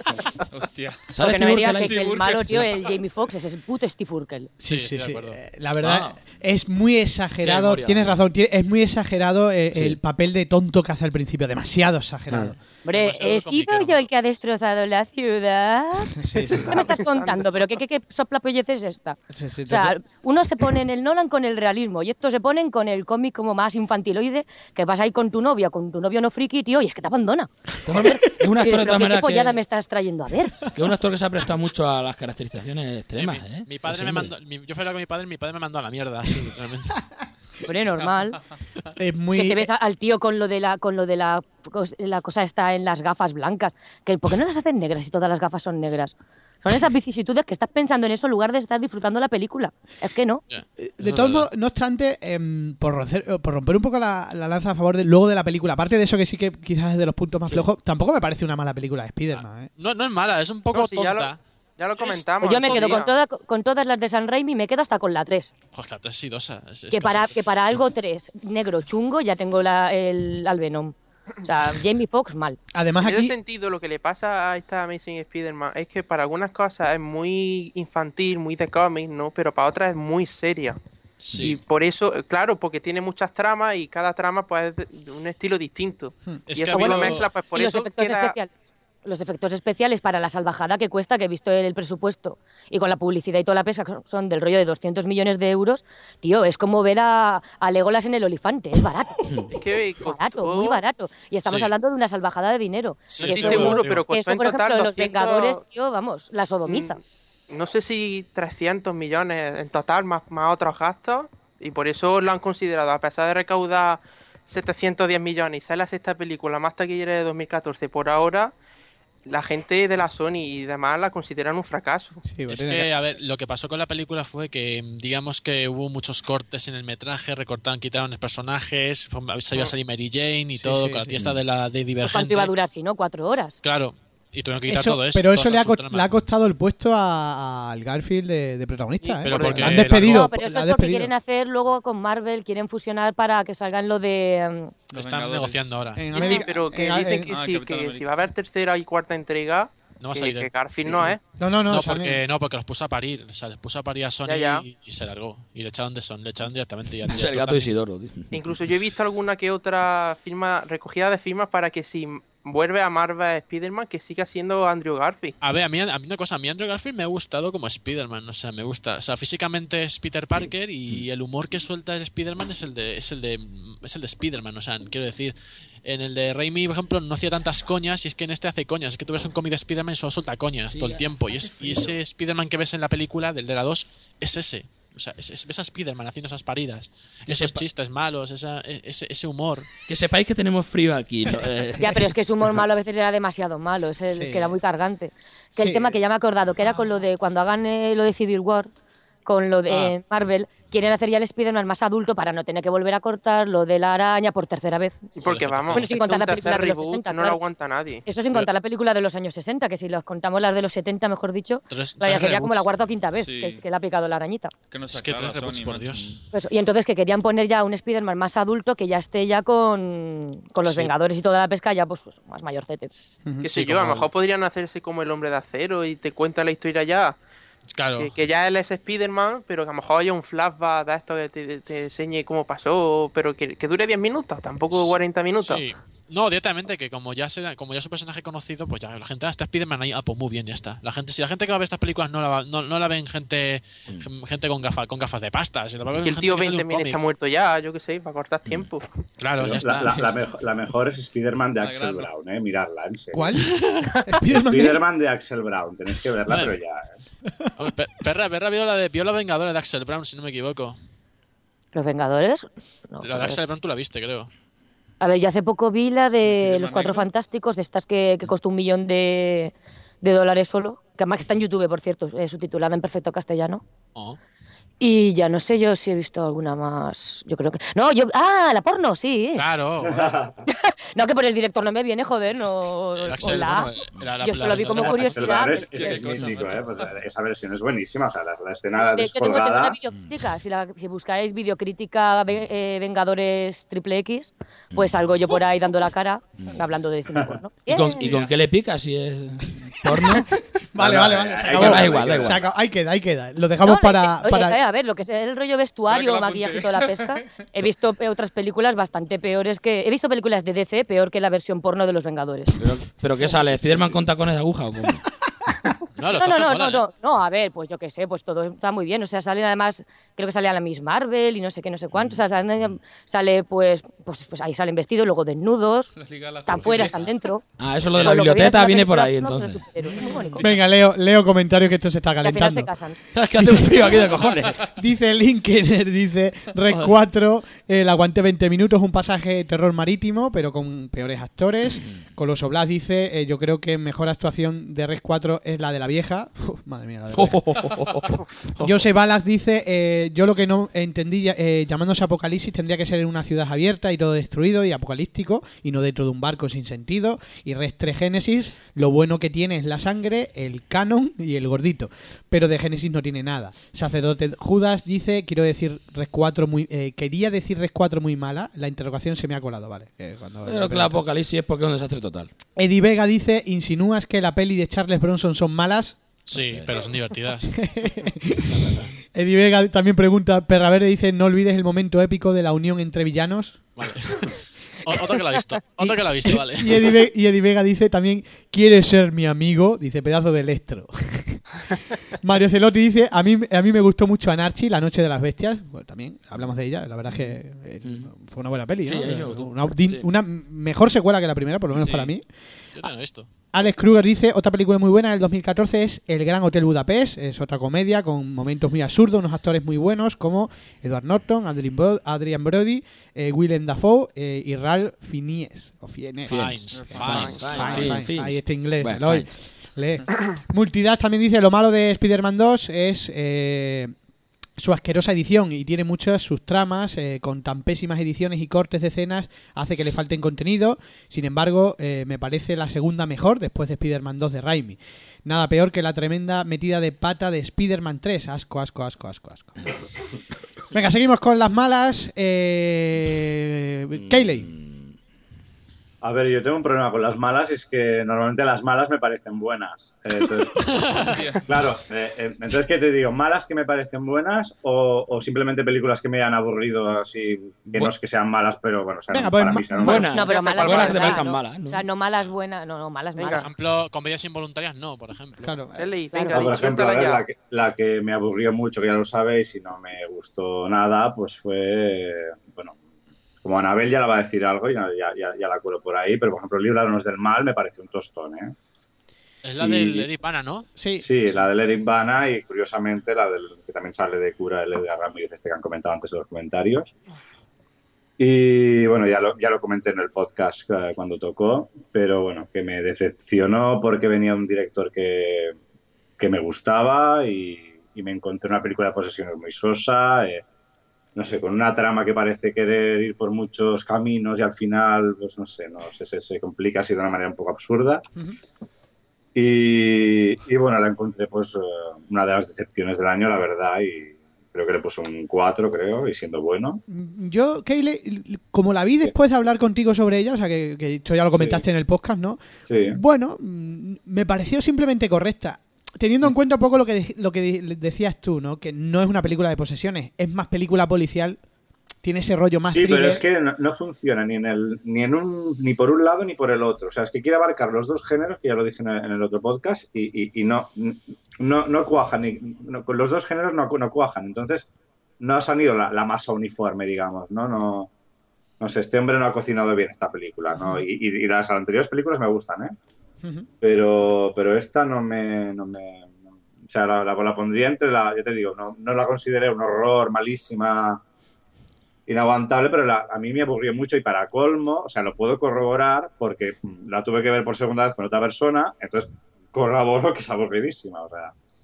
Hostia. ¿Sabes Porque no Tiburcio, me digas la- que, que Steve el Urkel? malo, tío, el Jamie Foxx, es el puto Steve Urkel. Sí, Sí, sí, estoy sí. de acuerdo. Eh, La verdad, Ah. es muy exagerado. Qué memoria. Tienes razón, tie- es muy exagerado eh, Sí. Ah. el papel de tonto que hace al principio. Demasiado exagerado. Hombre, Demasiado ¿he sido comiquero. yo el que ha destrozado la ciudad? Sí, sí. ¿Qué me estás contando? ¿Pero qué, qué, qué soplapolleces es esta? Sí, sí, O sea, total. uno se pone en el Nolan con el realismo y estos se ponen con el cómic como más infantiloide que vas ahí con tu novia, con tu novio no friki, tío, y es que te abandona. Es un actor Pero de todas ¿qué, qué maneras pollada me que, estás trayendo a ver? que es un actor que se ha prestado mucho a las caracterizaciones Sí, extremas, mi, ¿eh? mi padre Ese me hombre. mandó, mi- yo fui a hablar con mi padre, y mi padre me mandó a la mierda, así, literalmente. Hombre, normal. Es muy. Que te ves a- al tío con lo de la con lo de la, cos- la cosa está en las gafas blancas, que ¿por qué no las hacen negras si todas las gafas son negras? Son esas vicisitudes que estás pensando en eso en lugar de estar disfrutando la película. Es que no. Ya. Eso De es todos verdad. modos, no obstante, em, por, rocer- eh, por romper un poco la, la lanza a favor de, luego de la película, aparte de eso que sí que quizás es de los puntos más flojos, tampoco me parece una mala película de Spider-Man. ¿eh? No, no es mala, es un poco No, si ya lo- tonta. Ya lo Es- comentamos. Pues yo me otro quedo día. con, toda- con todas las de San Raimi, me quedo hasta con la 3. Joder, claro, es idosa. es- es Que para, tonta. que para algo 3, negro chungo, ya tengo la, el, al Venom. O sea, Jamie Foxx mal. Además, En ese aquí. sentido, lo que le pasa a esta Amazing Spider-Man es que para algunas cosas es muy infantil, muy de cómic, ¿no? Pero para otras es muy seria. Y Sí. por eso, eh, claro, porque tiene muchas tramas y cada trama pues, es de un estilo distinto. Es y que eso ha cuando habido- mezcla, pues por y los eso efectos queda... especiales. Los efectos especiales para la salvajada que cuesta, que he visto el presupuesto y con la publicidad y toda la pesa, que son- son del rollo de 200 millones de euros, tío, es como ver a, a Legolas en el olifante, es barato, Es que costó- barato, muy barato. Y estamos Sí. hablando de una salvajada de dinero. Sí, Que Oh. Sí, estoy eso- de seguro, acuerdo, pero que costó eso, en por ejemplo, total de 200... los Vengadores, tío, vamos, la sodomiza. mm, No sé si 300 millones en total, más, más otros gastos. Y por eso lo han considerado, a pesar de recaudar 710 millones y ser la sexta película más taquillera de 2014 por ahora, la gente de la Sony y demás la consideran un fracaso. Sí, pues Es tiene que, a ver, lo que pasó con la película fue que, mm, digamos que hubo muchos cortes en el metraje, recortaron, quitaron personajes, fue- se iba a salir Mary Jane y Mm. Sí, todo, sí, Mm. con la sí. fiesta de la de Pues, ¿Cuánto iba a Divergente. durar si no? Cuatro horas. Claro, y tuvieron que quitar Eso- todo eso. pero toda eso le esa ha, co- subtrama. le ha costado el puesto a- al Garfield de, de protagonista. Sí, ¿eh? pero Porque porque la han la- despedido. no, pero eso la han es porque despedido. quieren hacer luego con Marvel, quieren fusionar para que salgan lo de... mm, Lo están negociando ahora. En Sí, sí, América- pero que en- dicen en- que Ah, sí, Capitán que América. si va a haber tercera y cuarta entrega, No va a que- salir. que él. Garfield no es. No, no, no. No, salen- porque, no, porque los puso a parir. O sea, les puso a parir a Sony Ya, ya. Y, y se largó. Y le echaron de son, le echaron directamente. Y al Es el director gato también. Isidoro, tío. Incluso yo he visto alguna que otra firma, recogida de firmas para que si vuelve a Marvel Spider-Man, que siga siendo Andrew Garfield. A ver, a mí, a mí una cosa, a mí Andrew Garfield me ha gustado como Spider-Man, o sea, me gusta. O sea, físicamente es Peter Parker y el humor que suelta Spider-Man es el de, es el de, es el de Spider-Man, o sea, quiero decir, en el de Raimi, por ejemplo, no hacía tantas coñas y es que en este hace coñas. Es que tú ves un cómic de Spider-Man y solo suelta coñas todo el tiempo y, es, y ese Spider-Man que ves en la película del de la 2 es ese. O sea, es, es- ves a Spider-Man haciendo esas paridas, esos sepa- chistes malos, esa, e, ese, ese humor. Que sepáis que tenemos frío aquí. ¿no? Eh, Ya, pero es que su humor malo a veces era demasiado malo, es el Sí. que era muy cargante. Que Sí. el tema que ya me he acordado, que era con lo de cuando hagan eh, lo de Civil War, con lo de Ah. eh, Marvel, quieren hacer ya el Spider-Man más adulto para no tener que volver a cortar lo de la araña por tercera vez. Sí, porque lo que vamos, Bueno, es sin que contar un la película tercer de los reboot 60, no claro. lo aguanta nadie. Eso sin contar la película de los años 60, que si los contamos las de los 70, mejor dicho, Tres- vaya, tres sería como la reboots. cuarta o quinta vez Sí. que, es que le ha picado la arañita. Que no se Es que aclara, tres reboots, Sony, por macho. Dios. Pues- y entonces que querían poner ya un Spider-Man más adulto que ya esté ya con, con los Sí. Vengadores y toda la pesca, ya pues, pues, más mayorcete. Qué Sí, sé yo, a lo como el- mejor podrían hacerse como el hombre de acero y te cuenta la historia ya. Claro. Que, que ya él es Spider-Man, pero que a lo mejor haya un flashback de esto que te, te enseñe cómo pasó, pero que, que dure 10 minutos, tampoco 40 minutos. Sí. No, directamente, que como ya se, como ya es un personaje conocido, pues ya la gente, ah, está Spiderman ahí, ah, pues muy bien, ya está. La gente, si la gente que va a ver estas películas no la, va- no, no la ven gente, gente con gafas, con gafas de pasta, si la va a ver Que el gente tío que sale 20.000 de un cómic. Mm. está muerto ya, yo qué sé, para cortar tiempo. Claro, ya La, está. la- la mejo- la mejor es Spider-Man de La Axel gran- Brown, ¿eh? Miradla, en serio. ¿Cuál? Spiderman. Spider-Man de Axel Brown, tenéis que verla, Vale. pero ya. ¿eh? Hombre, Pe- Perra, Perra vio la de vio la Vengadora de Axel Brown, si no me equivoco. ¿Los Vengadores? No, La de joder. Axel Brown tú la viste, creo. A ver, yo hace poco vi la de ¿El Los Cuatro Negro? Fantásticos, de estas que, que costó un millón de, de dólares solo, que además está en YouTube, por cierto, eh, subtitulada en perfecto castellano. Oh. Y ya no sé yo si he visto alguna más. Yo creo que. No, yo. ¡Ah! La porno, sí. Claro. No, que por el director no me viene, joder, no. El Axel, Hola. bueno, eh, la- la- Yo esto la- lo vi la- como la- Axel curiosidad. Brown pero es es, que- es Qué cosa, mítico, macho. ¿eh? Pues, esa versión es buenísima, o sea, la, la escena De hecho, tengo tengo una descolgada. Mm. videocrítica. Si, la- si buscáis videocrítica ve- eh, Vengadores Triple X, Mm. pues salgo yo por ahí dando la cara, hablando de cine porno. ¿Y con, Bien. y con qué le pica si es porno? Vale, vale, vale. Se Ahí acabó. queda, Da igual, da igual. Se acabó. Ahí queda, ahí queda. Lo No, dejamos para. es que, oye, para- eh, a ver, lo que es el rollo vestuario Espera o que la maquillaje apunte. y toda la pesca, he visto pe- otras películas bastante peores que... He visto películas de DC peor que la versión porno de Los Vengadores. ¿Pero, pero qué sale? ¿Spiderman con tacones de aguja o cómo? No, No, los no, trajes no, no, molan, ¿eh? no, no, a ver, pues yo qué sé, pues todo está muy bien. O sea, salen además, creo que sale a la Miss Marvel y no sé qué, no sé cuánto. O sea, Mm. salen- sale pues, pues, pues ahí salen vestidos, luego desnudos, La Liga de la están Pues Justicia. fuera, están dentro. Ah, eso lo de la Con lo que viene a biblioteca ser la viene por ahí película, entonces. no, de superhéroes, es muy bonito. Venga, leo, leo comentarios que esto se está Y al final se calentando. casan. Es que hace un frío aquí de cojones. Dice Linkener, dice Red 4, el aguante 20 minutos, un pasaje de terror marítimo, pero con peores actores. Coloso Blas dice, eh, yo creo que mejor actuación de Red 4 es la de la vieja. Uf, madre mía, la de la vieja. José Balas dice, eh, yo lo que no entendí, eh, llamándose Apocalipsis, tendría que ser en una ciudad abierta y todo destruido y apocalíptico, y no dentro de un barco sin sentido. Y Restre Génesis, lo bueno que tiene es la sangre, el canon y el gordito. Pero de Génesis no tiene nada. Sacerdote Judas dice, quiero decir Res 4 muy... eh, quería decir Res 4 muy mala, la interrogación se me ha colado, vale. eh, cuando- Creo que el apocalipsis es porque es un desastre total. Eddie Vega dice, insinúas que la peli de Charles Bronson son malas, Sí, pero son divertidas. Eddie Vega también pregunta, Perra Verde dice, no olvides el momento épico de la unión entre villanos. Vale. O- otro que la ha visto. Otro que la ha visto, vale. Y Eddie, Ve- y Eddie Vega dice también, ¿quieres ser mi amigo? Dice, pedazo de electro. Mario Celotti dice, a mí, a mí me gustó mucho Anarchy, La Noche de las Bestias. Bueno, también hablamos de ella, la verdad es que eh, fue una buena peli. Mm. Sí, ¿no? a mí me gustó. una, di- Sí. una mejor secuela que la primera, por lo menos Sí. para mí. Yo no lo he visto. Alex Kruger dice, otra película muy buena del 2014 es El Gran Hotel Budapest, es otra comedia con momentos muy absurdos, unos actores muy buenos como Edward Norton, Adrian, Bro- Adrian Brody, eh, Willem Dafoe eh, y Ralph Fiennes. O Fiennes. Fines. Fines. Fine, Fine, fine. fine. Ahí está inglés. Bueno, Eloy. Lee. Multidas también dice, lo malo de Spider-Man 2 es eh, su asquerosa edición y tiene muchas subtramas eh, con tan pésimas ediciones y cortes de escenas hace que le falten contenido. Sin embargo, eh, me parece la segunda mejor después de Spider-Man 2 de Raimi. Nada peor que la tremenda metida de pata de Spider-Man 3. Asco, asco, asco, asco, asco. Venga, seguimos con las malas. Eh, Kayley. A ver, yo tengo un problema con las malas y es que normalmente las malas me parecen buenas. Eh, Entonces, claro, eh, eh, entonces, ¿qué te digo? ¿Malas que me parecen buenas o, o simplemente películas que me hayan aburrido así? Que no es que sean malas, pero bueno, o sea, Venga, para pues, mí ma- serán buena. malas. No, pero Ya sé malas, cuál va, malas, que te parezcan ¿no? malas, ¿no? O sea, no malas buenas, no, no, malas, Venga. Por malas. ejemplo, comedias involuntarias no, por ejemplo. Claro, eh, Eli, Claro. venga, Ah, por di, ejemplo, a suéltala ver, ya. la que, la que me aburrió mucho, que ya lo sabéis, y no me gustó nada, pues fue, bueno, como Anabel ya la va a decir algo, ya, ya- ya- ya la cuelo por ahí, pero por ejemplo, Librarnos del Mal me pareció un tostón, ¿eh? Es la Y- del Eric Bana, ¿no? sí. Sí, la del Eric Bana y curiosamente la del que también sale de cura el Edgar Ramírez, este que han comentado antes en los comentarios. Y bueno, ya lo, ya lo comenté en el podcast eh, cuando tocó, pero bueno, que me decepcionó porque venía un director que, que me gustaba y, y me encontré una película de posesiones muy sosa, eh, no sé, con una trama que parece querer ir por muchos caminos y al final, pues no sé, no sé, se, se complica así de una manera un poco absurda. Y, y, bueno, la encontré pues eh, una de las decepciones del año, la verdad, y creo que le puse un 4, creo, y siendo bueno. Yo, Keyle, como la vi después de hablar contigo sobre ella, o sea, que, que tú ya lo comentaste en el podcast, ¿no? Sí. Bueno, mm, me pareció simplemente correcta. Teniendo en cuenta un poco lo que, de- lo que de- decías tú, ¿no? Que no es una película de posesiones, es más película policial tiene ese rollo más sí, pero thriller. es que no, no funciona ni en el, ni en un, ni por un lado ni por el otro. O sea, es que quiere abarcar los dos géneros, que ya lo dije en el, en el otro podcast, y, y- y no, no, no cuajan, ni- no- con los dos géneros no, no cuajan. Entonces, no ha salido la, la masa uniforme, digamos, ¿no? No, no sé, este hombre no ha cocinado bien esta película, ¿no? Y, y- y las anteriores películas me gustan, ¿eh? Ujú. Pero, pero esta no me, no me- no- o sea, la, la- la pondría entre la, yo te digo, no, no la consideré un horror, malísima, inaguantable, pero la- a mí me aburrió mucho y para colmo, o sea, lo puedo corroborar porque la tuve que ver por segunda vez con otra persona, entonces corroboro que es aburridísima, o sea.